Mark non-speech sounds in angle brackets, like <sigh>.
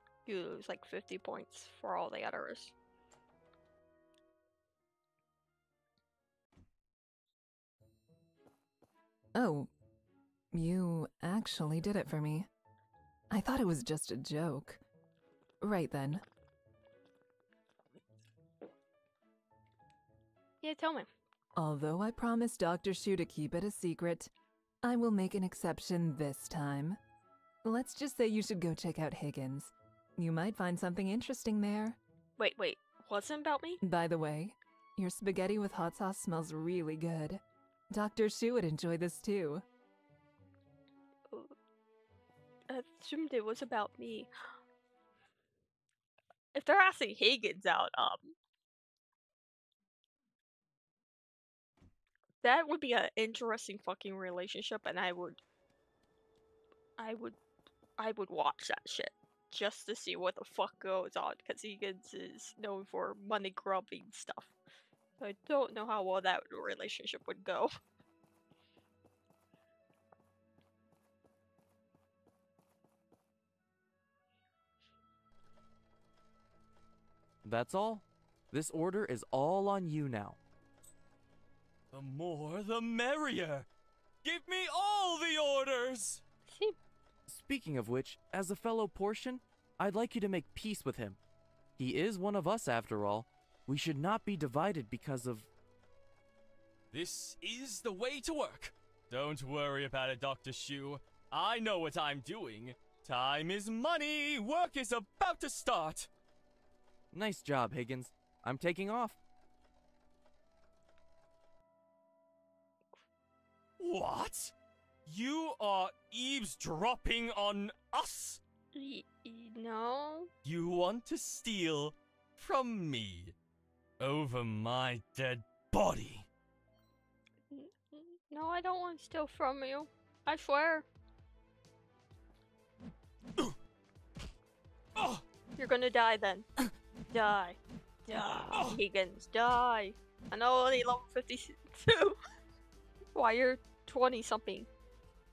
you lose like 50 points for all the others. Oh, you actually did it for me. I thought it was just a joke. Right then. Yeah, tell me. Although I promised Dr. Xu to keep it a secret, I will make an exception this time. Let's just say you should go check out Higgins. You might find something interesting there. Wait, wait, wasn't about me? By the way, your spaghetti with hot sauce smells really good. Dr. Xu would enjoy this too. I assumed it was about me. If they're asking Higgins out, um, that would be an interesting fucking relationship, and I would, I would, I would watch that shit just to see what the fuck goes on, because Higgins is known for money grubbing stuff. I don't know how well that relationship would go. <laughs> That's all? This order is all on you now. The more the merrier. Give me all the orders! Speaking of which, as a fellow Portian, I'd like you to make peace with him. He is one of us after all. We should not be divided because of. This is the way to work. Don't worry about it, Dr. Xu. I know what I'm doing. Time is money. Work is about to start. Nice job, Higgins. I'm taking off. What? You are eavesdropping on us? y- no. You want to steal from me over my dead body? No, I don't want to steal from you. I swear. Oh, You're gonna die then. die. <coughs> Die. Higgins, die. I know only level 52. <laughs> Why, you're 20 something.